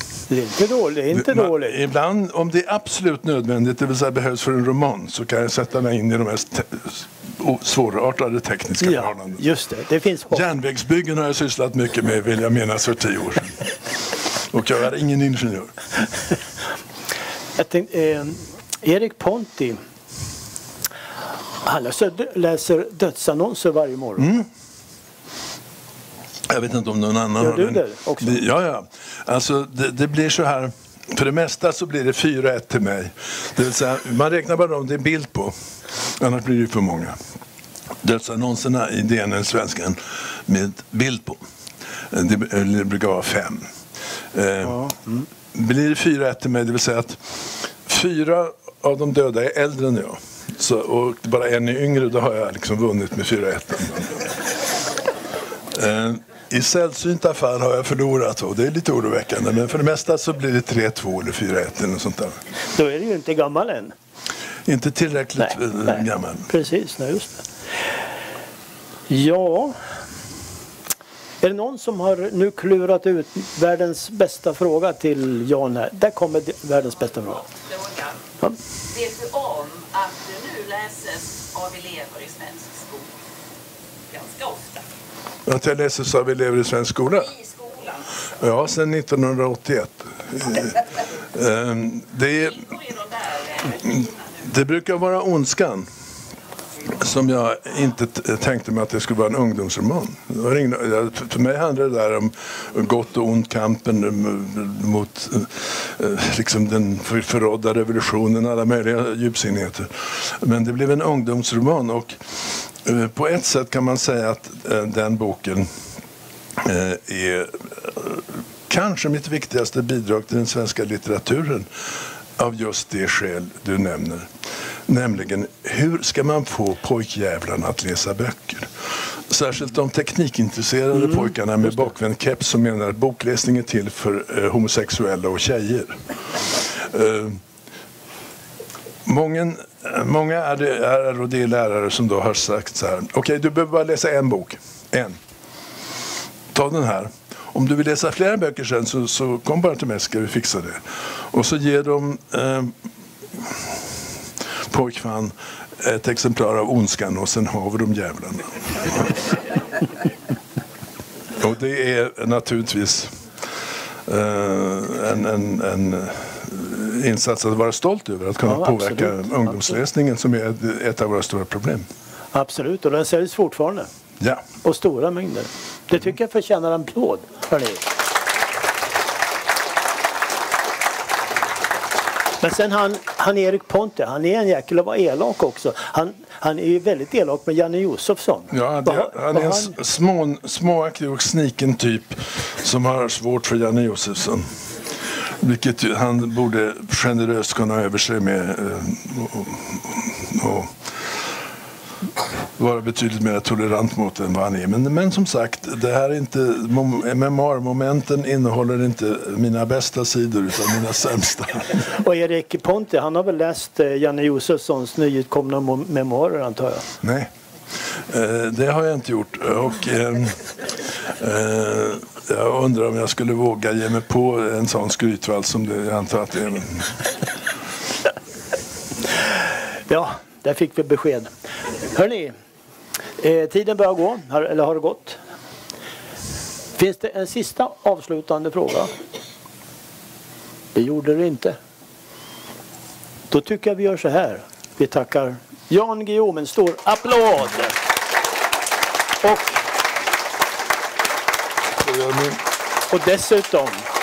Det är inte dåligt. Är inte Man- dåligt. Ibland, om det är absolut nödvändigt, det vill säga behövs för en roman, så kan jag sätta mig in i de mest te- svårartade tekniska Ja, förhållanden. just det. Det finns hopp. Järnvägsbyggen har jag sysslat mycket med, vill jag minnas, för tio år sedan. Och jag är ingen ingenjör. Jag tänkte, eh, Erik Ponti. Han läser, läser dödsannonser varje morgon. Mm. Jag vet inte om någon annan Gör du det också? Ja, ja. Alltså, det, det blir så här. För det mesta så blir det 4-1 till mig. Det vill säga, man räknar bara om det är bild på. Annars blir det för många. Dödsannonserna i DN eller Svenskan med bild på. Det, det brukar vara fem. Eh, Blir det 4-1 till mig, det vill säga att fyra av de döda är äldre än jag. Så, och bara en är yngre, då har jag liksom vunnit med 4-1. Eh, I sällsynta fall har jag förlorat och det är lite oroväckande. Men för det mesta så blir det 3-2 eller 4-1 eller något sånt där. Då är du ju inte gammal än. Inte tillräckligt Nej, eh, nej. gammal. Precis, nej, just det. Ja. Är det någon som har nu klurat ut världens bästa fråga till Jan här? Där kommer världens bästa fråga. Fråga. Ja. Vet du om att det nu läses av elever i svensk skola? Ganska ofta. Att jag läser så av elever i svensk skola? I skolan. Ja, sedan 1981. Eh, eh, Det, eh, det brukar vara Ondskan som jag inte tänkte mig att det skulle vara en ungdomsroman. För mig handlar det där om gott och ont, kampen eh, mot eh, eh, liksom den förrådda revolutionen, alla möjliga djupsinnigheter. Men det blev en ungdomsroman och på ett sätt kan man säga att den boken är kanske mitt viktigaste bidrag till den svenska litteraturen av just det skäl du nämner. Nämligen, hur ska man få pojkjävlarna att läsa böcker? Särskilt de teknikintresserade pojkarna med bakvänd keps som menar att bokläsning är till för eh, homosexuella och tjejer. Eh, Många många är det, är och det är lärare som då har sagt så här. Okej, du behöver bara läsa en bok. En. Ta den här. Om du vill läsa flera böcker sen så, så kom bara till mig ska vi fixa det. Och så ger de eh, pojkfan ett exemplar av Ondskan och sen har vi de jävlarna. och det är naturligtvis eh, en, en, en eh, insats att vara stolt över. Att kunna Ja, påverka absolut. ungdomsläsningen som är ett av våra stora problem. Absolut, och den säljs fortfarande. Ja. Och stora mängder. Det tycker jag förtjänar en applåd. Hörni. Men sen han, han Erik Ponte, han är en jäkel och var elak också. Han, han är ju väldigt elak med Janne Josefsson. Ja, det, han vad är en små, småaktig och sniken typ som har svårt för Janne Josefsson. Vilket han borde generöst kunna ha över sig med eh, och, och, och vara betydligt mer tolerant mot än vad han är. Men, men som sagt, det här är inte, mom- memoarmomenten innehåller inte mina bästa sidor utan mina sämsta. Och Erik Ponte, han har väl läst eh, Janne Josefssons nyutkomna mo- memoarer antar jag? Nej, eh, det har jag inte gjort. Och, ehm, eh, jag undrar om jag skulle våga ge mig på en sån skrytvals som det, jag antar att det är. Ja, där fick vi besked. Hörni, eh, tiden börjar gå, har, eller har det gått? Finns det en sista avslutande fråga? Det gjorde det inte. Då tycker jag vi gör så här. Vi tackar Jan Guillaume en stor applåd. Och, och dessutom